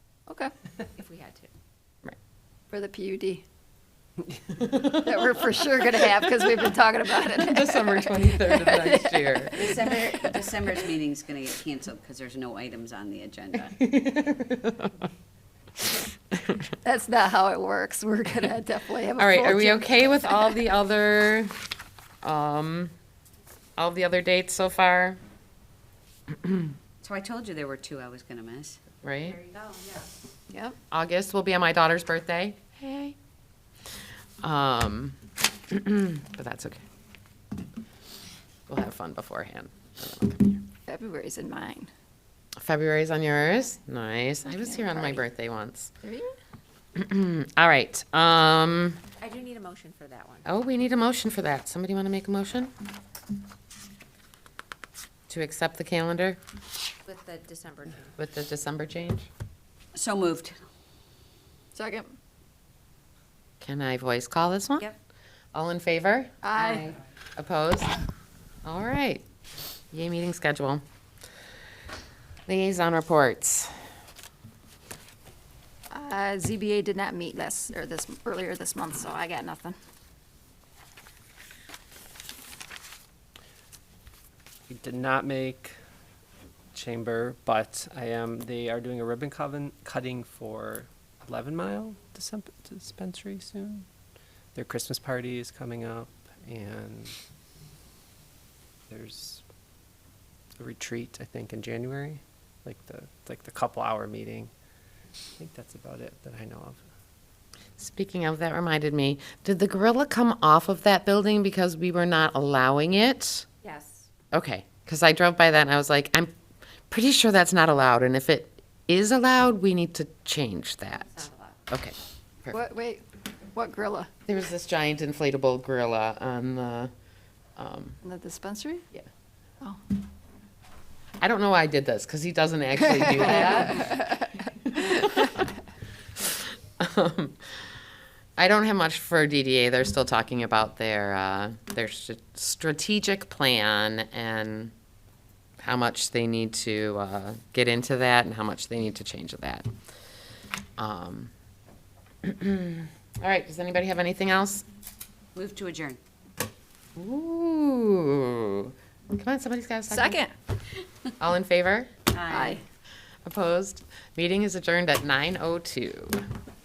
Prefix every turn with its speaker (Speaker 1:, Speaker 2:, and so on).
Speaker 1: Okay,
Speaker 2: if we had to.
Speaker 1: for the PUD. That we're for sure gonna have, because we've been talking about it.
Speaker 3: December twenty third of next year.
Speaker 4: December, December's meeting's gonna get canceled because there's no items on the agenda.
Speaker 1: That's not how it works. We're gonna definitely have a.
Speaker 3: All right,
Speaker 1: full
Speaker 3: are we
Speaker 1: agenda.
Speaker 3: okay with all the other, um, all the other dates so far,
Speaker 4: So I told you there were two I was gonna miss.
Speaker 3: right?
Speaker 1: Yep.
Speaker 3: August will be on my daughter's birthday. Hey. Um, but that's okay. We'll have fun beforehand.
Speaker 1: February's in mine.
Speaker 3: February's on yours. Nice. I was
Speaker 1: Okay,
Speaker 3: here on my
Speaker 1: party.
Speaker 3: birthday once.
Speaker 1: Are you?
Speaker 3: All right. Um,
Speaker 2: I do need a motion for that one.
Speaker 3: oh, we need a motion for that. Somebody want to make a motion? To accept the calendar
Speaker 2: With the December change.
Speaker 3: with the December change?
Speaker 4: So moved.
Speaker 1: Second.
Speaker 3: Can I voice call this one?
Speaker 2: Yep.
Speaker 3: All in favor?
Speaker 1: Aye.
Speaker 3: Opposed? All right. Yay, meeting schedule. Liaison reports.
Speaker 1: Uh, ZBA did not meet last, or this, earlier this month, so I got nothing.
Speaker 5: We did not make chamber, but I am, they are doing a ribbon coven, cutting for Eleven Mile Dispen- Dispensary soon. Their Christmas party is coming up and there's a retreat, I think, in January, like the, like the couple hour meeting. I think that's about it that I know of.
Speaker 3: Speaking of, that reminded me, did the gorilla come off of that building because we were not allowing it?
Speaker 2: Yes.
Speaker 3: Okay, because I drove by that and I was like, I'm pretty sure that's not allowed, and if it is allowed, we need to change that.
Speaker 2: Sound a lot.
Speaker 3: Okay, perfect.
Speaker 1: What, wait, what gorilla?
Speaker 3: There was this giant inflatable gorilla on the, um,
Speaker 1: In the dispensary?
Speaker 3: Yeah.
Speaker 1: Oh.
Speaker 3: I don't know why I did this because he doesn't actually do that. um, I don't have much for DDA. They're still talking about their uh, their st- strategic plan and how much they need to uh, get into that and how much they need to change of that. Um, all right. Does anybody have anything else?
Speaker 4: Move to adjourn.
Speaker 3: Ooh. Come on, somebody's got a second.
Speaker 1: Second.
Speaker 3: All in favor?
Speaker 1: Aye.
Speaker 3: Opposed? Meeting is adjourned at 9:02.